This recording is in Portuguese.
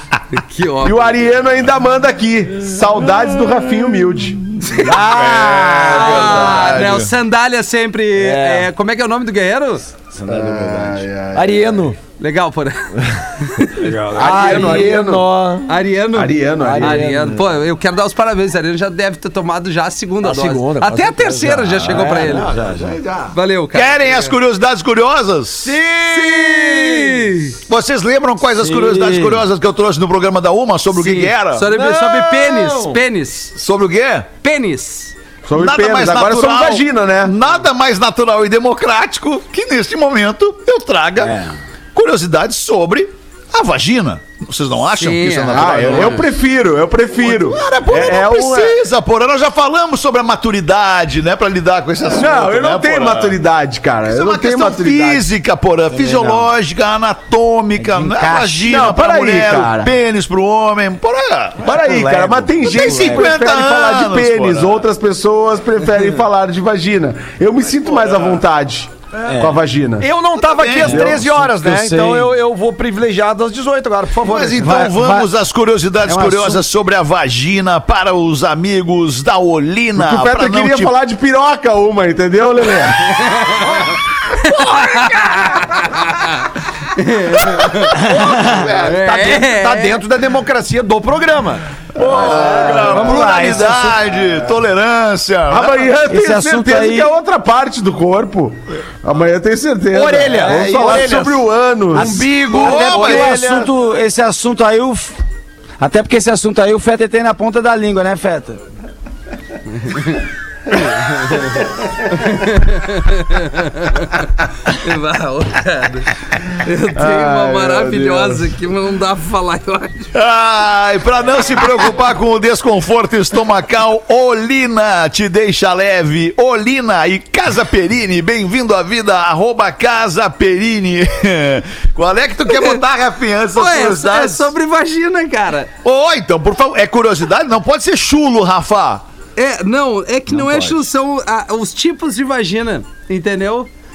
Que E óbvio. o Ariano ainda manda aqui. Saudades do Rafinho Humilde. É Ah, não, sandália sempre. é, como é que é o nome do guerreiro? Arieno. Legal, porra. Arieno. Ariano. Ariano, Ariano. Ariano. Pô, eu quero dar os parabéns. Ariano já deve ter tomado já a segunda dose. segunda, com Até a certeza. terceira já chegou pra ele. Valeu, cara. Querem as curiosidades curiosas? Sim! Vocês lembram quais as curiosidades curiosas que eu trouxe no programa da Uma sobre o que, que era? Sobre, sobre pênis. Pênis. Sobre o quê? Pênis. Sobre pênis, agora são vagina, né? Nada mais natural e democrático que neste momento eu traga É. curiosidades sobre a vagina. Vocês não acham Sim, que isso é ah, natural? Ah, eu, eu prefiro, eu prefiro. Cara, porra, É- é não um- precisa, porra. Nós já falamos sobre a maturidade, né? Pra lidar com esse assunto. Não, eu né, não tenho porã? maturidade, cara. Isso é eu uma não tenho questão maturidade. É física, porra. Fisiológica, anatômica, né? encaixe. vagina Não, pra para aí, mulher, cara. o pênis pro homem. Porra. Para aí, cara, mas tem gente que 50 prefere falar de anos, pênis, porra. outras pessoas preferem falar de vagina. Eu me sinto mais à vontade É. com a vagina. Eu não tava é aqui às 13 horas, Eu né? sei. Então eu, eu vou privilegiado às 18 agora, por favor. Mas né? então vamos às É curiosidades um curiosas sobre a vagina para os amigos da Olina. Porque o Ah, pra Petra não queria te- falar de piroca uma, entendeu, Lelê? Tá dentro, tá dentro da democracia do programa. Ah, Vamos lá, pluralidade, tolerância. Amanhã eu tenho assunto certeza aí- que é outra parte do corpo. Amanhã eu tenho certeza. Orelha. Vamos É, e falar orelhas. sobre o ânus. Umbigo, Até porque o orelha. assunto, esse assunto aí, o. F- Até porque esse assunto aí o Feta tem na ponta da língua, né, Feta? Vai, Ah, ô, cara. Eu tenho uma maravilhosa que não dá pra falar, eu acho. Ai, pra não se preocupar com o desconforto estomacal, Olina te deixa leve. Olina e Casa Perini, bem-vindo à vida, arroba Casa Perini. Qual é que tu quer botar, Rafinha? Essas Pô, é, é curiosidades? sobre vagina, cara. Ô, então, por favor, é curiosidade? Não pode ser chulo, Rafa. É, não, é que não, é chu- são ah, os tipos de vagina, entendeu?